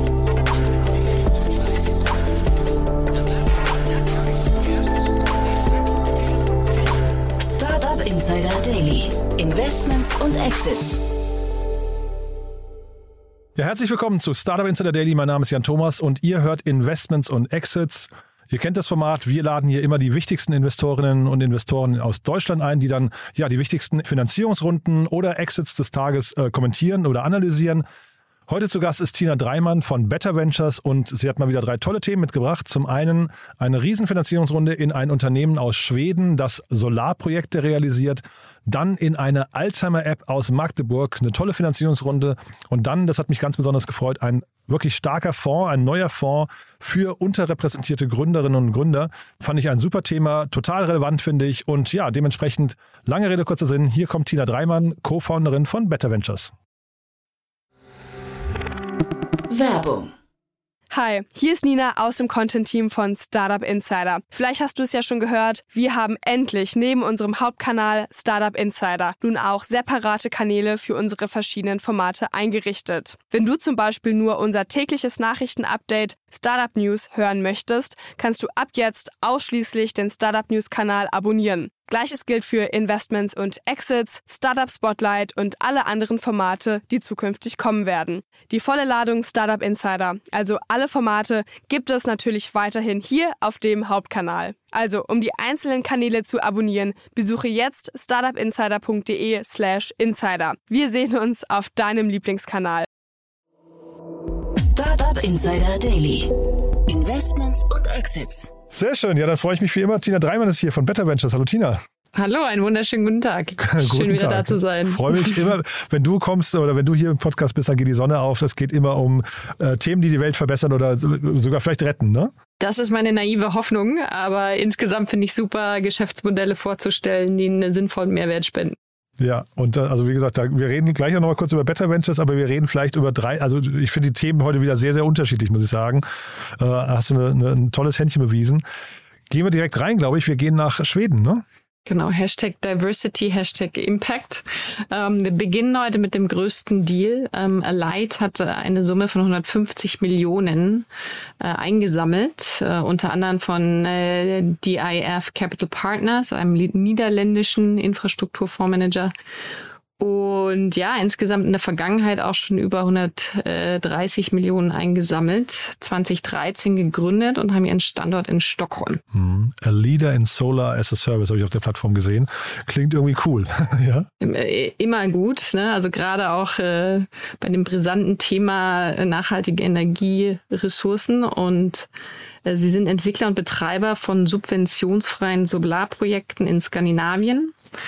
Startup Insider Daily. Investments und Exits. Ja, herzlich willkommen zu Startup Insider Daily. Mein Name ist Jan Thomas und ihr hört Investments und Exits. Ihr kennt das Format. Wir laden hier immer die wichtigsten Investorinnen und Investoren aus Deutschland ein, die dann ja die wichtigsten Finanzierungsrunden oder Exits des Tages äh, kommentieren oder analysieren. Heute zu Gast ist Tina Dreimann von Better Ventures und sie hat mal wieder drei tolle Themen mitgebracht. Zum einen eine Riesenfinanzierungsrunde in ein Unternehmen aus Schweden, das Solarprojekte realisiert. Dann in eine Alzheimer-App aus Magdeburg, eine tolle Finanzierungsrunde. Und dann, das hat mich ganz besonders gefreut, ein wirklich starker Fonds, ein neuer Fonds für unterrepräsentierte Gründerinnen und Gründer. Fand ich ein super Thema, total relevant finde ich. Und ja, dementsprechend, lange Rede, kurzer Sinn, hier kommt Tina Dreimann, Co-Founderin von Better Ventures. Werbung. Hi, hier ist Nina aus dem Content-Team von Startup Insider. Vielleicht hast du es ja schon gehört, wir haben endlich neben unserem Hauptkanal Startup Insider nun auch separate Kanäle für unsere verschiedenen Formate eingerichtet. Wenn du zum Beispiel nur unser tägliches Nachrichtenupdate Startup News hören möchtest, kannst du ab jetzt ausschließlich den Startup News Kanal abonnieren. Gleiches gilt für Investments und Exits, Startup Spotlight und alle anderen Formate, die zukünftig kommen werden. Die volle Ladung Startup Insider, also alle Formate, gibt es natürlich weiterhin hier auf dem Hauptkanal. Also, um die einzelnen Kanäle zu abonnieren, besuche jetzt startupinsider.de/slash insider. Wir sehen uns auf deinem Lieblingskanal. Insider Daily. Investments und Exits. Sehr schön, ja, dann freue ich mich wie immer. Tina Dreimann ist hier von Better Ventures. Hallo Tina. Hallo, einen wunderschönen guten Tag. Guten Schön wieder Tag. da zu sein. Freue mich immer, wenn du kommst oder wenn du hier im Podcast bist, dann geht die Sonne auf. Das geht immer um äh, Themen, die die Welt verbessern oder so- sogar vielleicht retten, ne? Das ist meine naive Hoffnung, aber insgesamt finde ich super, Geschäftsmodelle vorzustellen, die einen sinnvollen Mehrwert spenden. Ja, und also wie gesagt, da, wir reden gleich noch mal kurz über Better Ventures, aber wir reden vielleicht über drei, also ich finde die Themen heute wieder sehr, sehr unterschiedlich, muss ich sagen. Äh, hast du eine, eine, ein tolles Händchen bewiesen. Gehen wir direkt rein, glaube ich. Wir gehen nach Schweden, ne? Genau, Hashtag Diversity, Hashtag Impact. Ähm, wir beginnen heute mit dem größten Deal. Ähm, Alight hatte eine Summe von 150 Millionen äh, eingesammelt, äh, unter anderem von äh, DIF Capital Partners, einem niederländischen Infrastrukturfondsmanager. Und ja, insgesamt in der Vergangenheit auch schon über 130 Millionen eingesammelt, 2013 gegründet und haben ihren Standort in Stockholm. Hm. A Leader in Solar as a Service habe ich auf der Plattform gesehen. Klingt irgendwie cool, ja? Äh, immer gut. Ne? Also gerade auch äh, bei dem brisanten Thema nachhaltige Energieressourcen. Und äh, sie sind Entwickler und Betreiber von subventionsfreien Solarprojekten in Skandinavien,